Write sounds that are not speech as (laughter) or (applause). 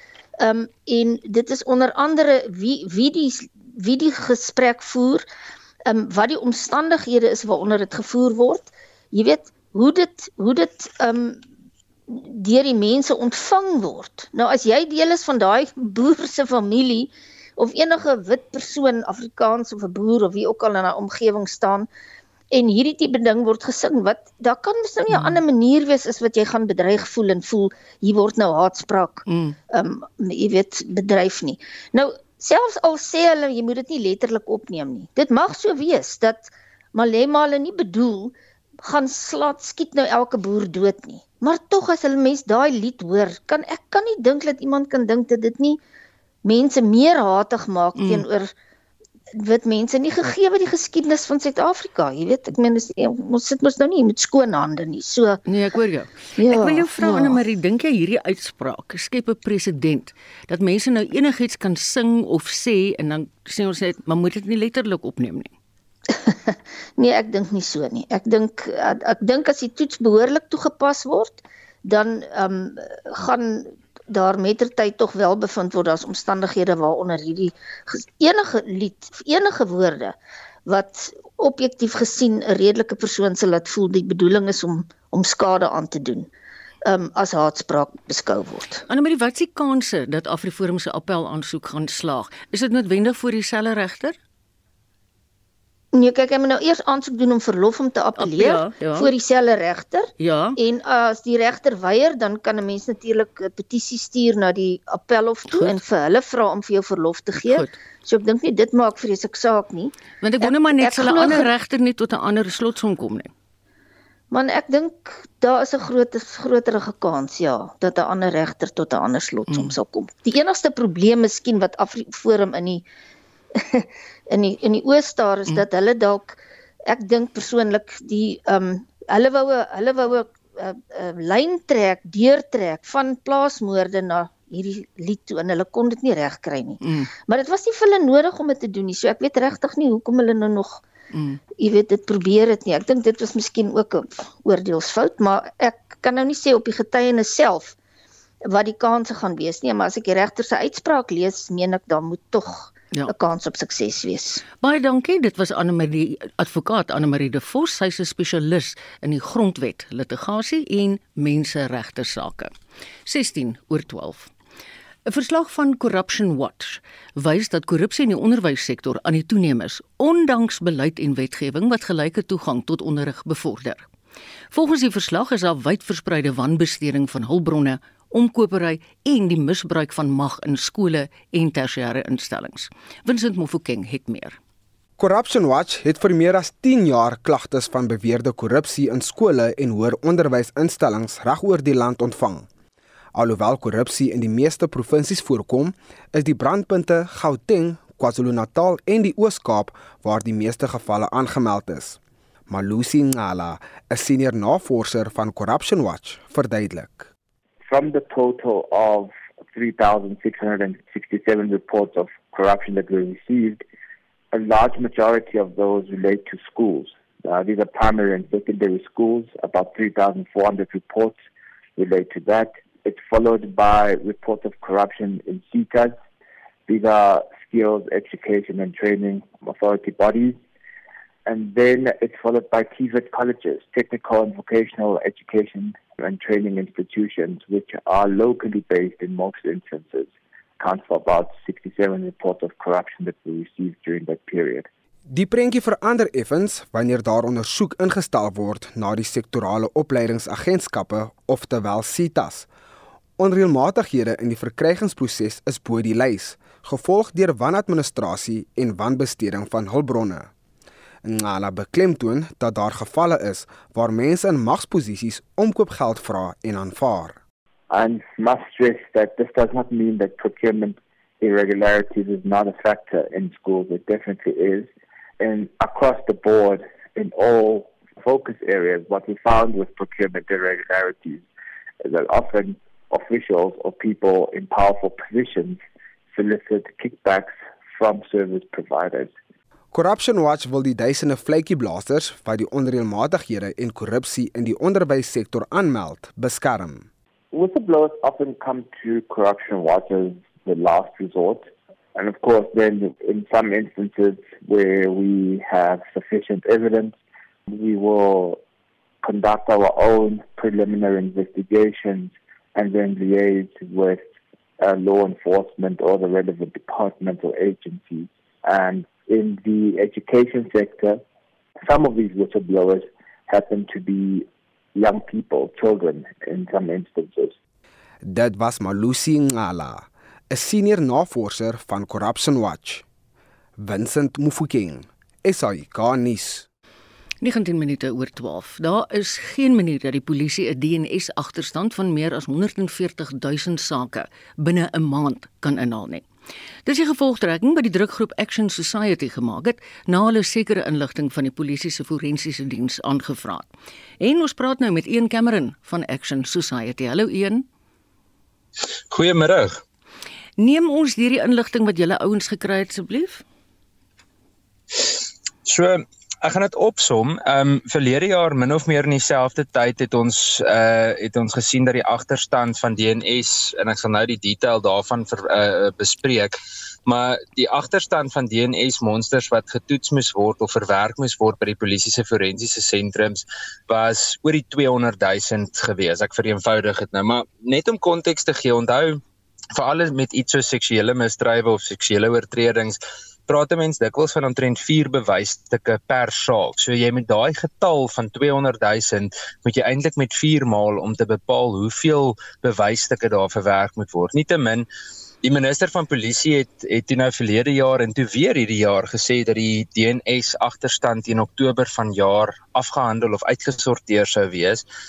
Ehm um, en dit is onder andere wie wie die wie die gesprek voer, ehm um, wat die omstandighede is waaronder dit gevoer word. Jy weet hoe dit hoe dit ehm um, deur die mense ontvang word. Nou as jy deel is van daai (laughs) boer se familie of enige wit persoon Afrikaans of 'n boer of wie ook al in 'n omgewing staan en hierdie tipe ding word gesing wat daar kan mos nou nie 'n mm. ander manier wees as wat jy gaan bedreig voel en voel hier word nou haatspraak mm. um jy weet bedryf nie. Nou selfs al sê hulle jy moet dit nie letterlik opneem nie. Dit mag so wees dat Malema hulle nie bedoel gaan slat skiet nou elke boer dood nie. Maar tog as hulle mens daai lied hoor, kan ek kan nie dink dat iemand kan dink dat dit nie mense meer hatig maak mm. teenoor wit mense nie gegee wat die geskiedenis van Suid-Afrika, jy weet, ek meen ons sit mos nou nie met skoon hande nie. So Nee, ek hoor jou. Ja, ek wil jou vra ja. Anne Marie, dink jy hierdie uitspraak skep 'n presedent dat mense nou enigiets kan sing of sê en dan sê ons net, maar moet dit nie letterlik opneem nie? (laughs) nee, ek dink nie so nie. Ek dink ek, dink as die toets behoorlik toegepas word, dan ehm um, gaan daar mettertyd tog wel bevind word daar's omstandighede waaronder hierdie enige lied, enige woorde wat objektief gesien 'n redelike persoon sal laat voel die bedoeling is om om skade aan te doen um, as haatspraak beskou word. Annelie, wat is die kanse dat Afriforum se appel aansoek gaan slaag? Is dit noodwendig vir dieselfde regter? Nee, kyk, ek moet nou eers aansoek doen om verlof om te appeleer ja, ja. voor dieselfde regter. Ja. En as die regter weier, dan kan 'n mens natuurlik 'n petisie stuur na die appelhof toe Goed. en vir hulle vra om vir jou verlof te gee. Goed. So ek dink nie dit maak vreeslik saak nie. Want ek wonder maar net sal 'n ander regter nie tot 'n ander slotsom kom nie. Man, ek dink daar is 'n groot groterige kans ja dat 'n ander regter tot 'n ander slotsom mm. sal kom. Die enigste probleem miskien wat Afriforum in die (laughs) in die in die Oos-Staar is mm. dat hulle dalk ek dink persoonlik die ehm um, hulle wou hulle wou 'n uh, uh, lyn trek, deurtrek van plaasmoorde na hierdie lied toe en hulle kon dit nie reg kry nie. Mm. Maar dit was nie vir hulle nodig om dit te doen nie. So ek weet regtig nie hoekom hulle nou nog mm. jy weet dit probeer dit nie. Ek dink dit was miskien ook 'n oordeelsfout, maar ek kan nou nie sê op die getuienis self wat die kanse gaan wees nie, maar as ek die regter se uitspraak lees, meen ek dan moet tog ja. 'n kans op sukses wees. Baie dankie. Dit was Anne Marie advokaat Anne Marie de Vos, sy's 'n spesialis in die grondwet, litigasie en menseregte sake. 16 oor 12. 'n Verslag van Corruption Watch wys dat korrupsie in die onderwyssektor aan die toeneem is, ondanks beleid en wetgewing wat gelyke toegang tot onderrig bevorder. Volgens die verslag is daar wyd verspreide wanbesteding van hulpbronne omkopery en die misbruik van mag in skole en tersiêre instellings. Vincent Mofokeng het meer. Corruption Watch het vir meer as 10 jaar klagtes van beweerde korrupsie in skole en hoër onderwysinstellings regoor die land ontvang. Alhoewel korrupsie in die meeste provinsies voorkom, is die brandpunte Gauteng, KwaZulu-Natal en die Oos-Kaap waar die meeste gevalle aangemeld is. Malusi Ngala, 'n senior navorser van Corruption Watch, verduidelik. From the total of 3,667 reports of corruption that were received, a large majority of those relate to schools. Uh, these are primary and secondary schools. About 3,400 reports relate to that. It's followed by reports of corruption in CETAs. These are skills, education, and training authority bodies and then it's followed by TVET colleges, technical and vocational education and training institutions, which are locally based in most instances, account for about 67 reports of corruption that we received during that period. Die prentjie verander effens wanneer daar ondersoek ingestel word na die sektorale opleidingsagentskappe oftewel SITAs. Onreëlmatighede in die verkrygingsproses is bo die lys, gevolg deur wanadministrasie en wanbesteding van hulpbronne. Ngala beklemtoon dat daar gevalle is waar mense in magsposisies omkoopgeld vra en aanvaar. And must stress that this does not mean that procurement irregularities is not a factor in schools. It definitely is. And across the board, in all focus areas, what we found with procurement irregularities is that often officials or people in powerful positions solicit kickbacks from service providers. Corruption Watch wil die duisende vletjieblaasters wat die onreëlmatighede en korrupsie in die onderwyssektor aanmeld, beskerm. Whistleblowers often come to Corruption Watch as the last resort. And of course, then in some instances where we have sufficient evidence, we will conduct our own preliminary investigations and then liaise with uh, law enforcement or the relevant departments or agencies. And in the education sector, some of these whistleblowers happen to be young people, children in some instances. Dit was Malusi Ngala, 'n senior navorser van Corruption Watch. Vincent Mufokeng, SAK nuus. 19 minute oor 12. Daar is geen manier dat die polisie 'n DNS agterstand van meer as 140 000 sake binne 'n maand kan inhaal nie. Dis die gevolgtrekking wat die drukgroep Action Society gemaak het na hulle sekere inligting van die polisie se forensiese diens aangevra het. En ons praat nou met Ian Cameron van Action Society. Hallo Ian. Goeiemôre. Neem ons hierdie inligting wat julle ouens gekry het asseblief. So Ek gaan dit opsom. Ehm um, verlede jaar min of meer in dieselfde tyd het ons uh het ons gesien dat die agterstand van DNS en ek sal nou die detail daarvan ver, uh bespreek, maar die agterstand van DNS monsters wat getoets moes word of verwerk moes word by die polisie se forensiese sentrums was oor die 200 000 gewees. Ek vereenvoudig dit nou, maar net om konteks te gee, onthou vir alles met iets so seksuele misdrywe of seksuele oortredings praat 'n mens dikwels van omtrent 4 bewysstukke per saak. So jy met daai getal van 200 000 moet jy eintlik met 4 maal om te bepaal hoeveel bewysstukke daar verwerk moet word. Nietemin Die minister van polisie het het toe nou verlede jaar en toe weer hierdie jaar gesê dat die DNS agterstand teen Oktober vanjaar afgehandel of uitgesorteer sou wees.